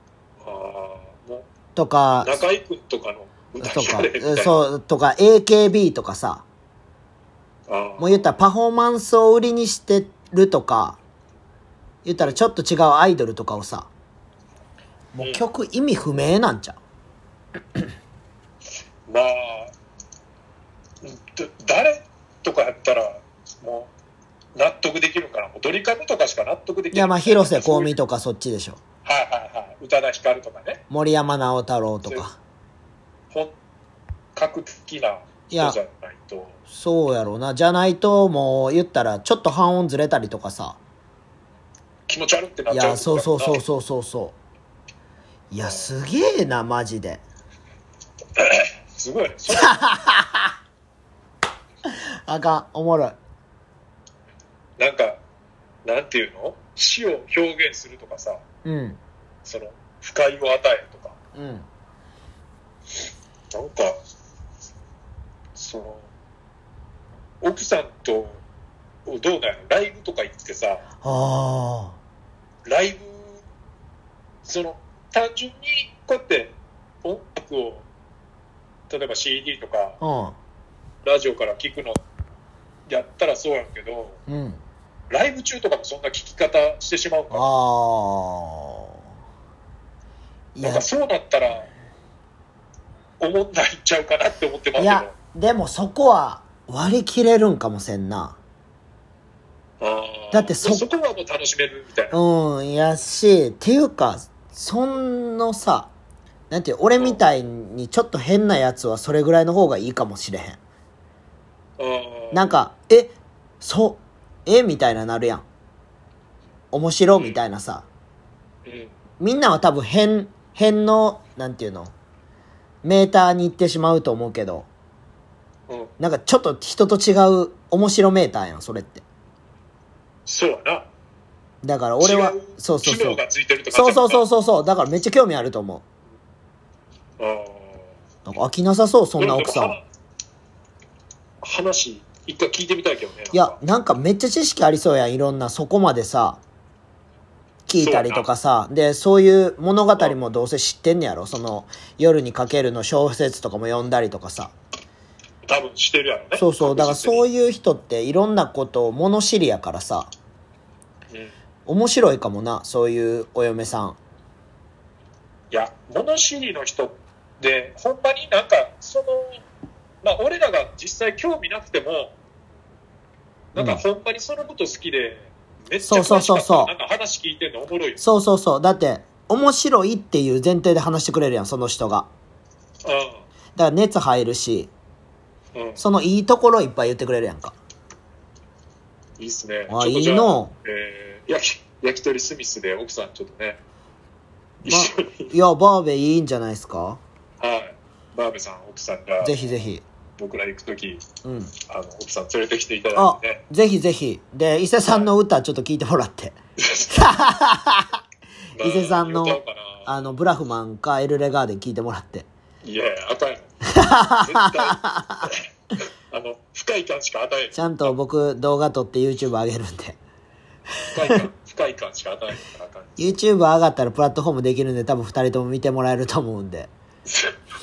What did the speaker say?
ああもとかう、中居君とかの歌と聞かかれへんみたい、なそう、とか AKB とかさ、ああもう言ったらパフォーマンスを売りにしてるとか、言ったらちょっと違うアイドルとかをさ、もう曲意味不明なんちゃうまあ、だ誰とかやったら、もう、納得できるかな。ドリカムとかしか納得できない。いや、まあ、広瀬香美ととかそっちでしょ。はいはいはい。宇多田ヒカルとかね。森山直太朗とか。本格的ないや人じゃないと。そうやろうな。じゃないと、もう言ったら、ちょっと半音ずれたりとかさ。気持ち悪ってなっいちゃうや、そうそうそうう。そうそうそう。いや、すげえな、マジで。 すごいね。それあかん、おもろい。なんか、なんていうの死を表現するとかさ、うん、その、不快を与えるとか。うん。なんか、その、奥さんと、どうだよ、ライブとか行ってさ、あライブ、その、単純に、こうやって、音楽を、例えば CD とか、あ、ラジオから聞くの、やったらそうやけど、うん、うん。ライブ中とかもそんな聞き方してしまうあかあ。いら、なんやか、そうなったら、思んないんちゃうかなって思ってますいけど。や、でもそこは割り切れるんかもせんな。あーだってそそこはもう楽しめるみたいな。うん、いやし、っていうか、そんのさ、なんていう、俺みたいにちょっと変なやつはそれぐらいの方がいいかもしれへん。うんなんか、え、そう、えみたいななるやん。面白みたいなさ。うんみんなは多分変、変の、なんていうの、メーターに行ってしまうと思うけど、うん、なんかちょっと人と違う面白メーターやん、それって。そうやな。だから俺は違う、そうそう機そ能う。がついてるってそうそうそうそそうそう。だからめっちゃ興味あると思う。う。あなんか飽きなさそう、ーそんな奥さん。。話、一回聞いてみたいけどね。いや、なんかめっちゃ知識ありそうやん、いろんな、そこまでさ、聞いたりとかさ、で、そういう物語もどうせ知ってんねやろ、その、夜にかけるの小説とかも読んだりとかさ。多分してるやろ ね。そうそう、だからそういいう人っていろんなことを物知りやからさ、うん。い面白いかもな、そういうお嫁さん。や、物知りの人で、ほんまになんか、その、まあ、俺らが実際興味なくても、なんうかんほんまにそのこと好きで、めっちゃそうそうそうそう詳しかったらなんか話聞いてんのおもろいよ。そうそうそう、だって、面白いっていう前提で話してくれるやん、その人が。だから熱入るし、うん。うん。そのいいところいっぱい言ってくれるやんか。いいっすね。あちょっとじゃいいの。えー焼き、焼き鳥スミスで奥さんちょっとね、一ま緒に、いや、バーベいいんじゃないですかはい。バーベさん、奥さんが、ぜひぜひ。僕ら行くとき、うん。あの、奥さん連れてきていただあいてね。、ぜひぜひ。で、伊勢さんの歌ちょっと聞いてもらって。まあ伊勢さんの言うたろうかなあの、ブラフマンかエルレガーデン聞いてもらって。いや、与えない。絶対。 あの、不快感しか与えちゃんと僕動画撮って YouTube 上げるんで。ない。不快感、不快感しか与えないからあかん。 YouTube 上がったらプラットフォームできるんで多分二人とも見てもらえると思うんで。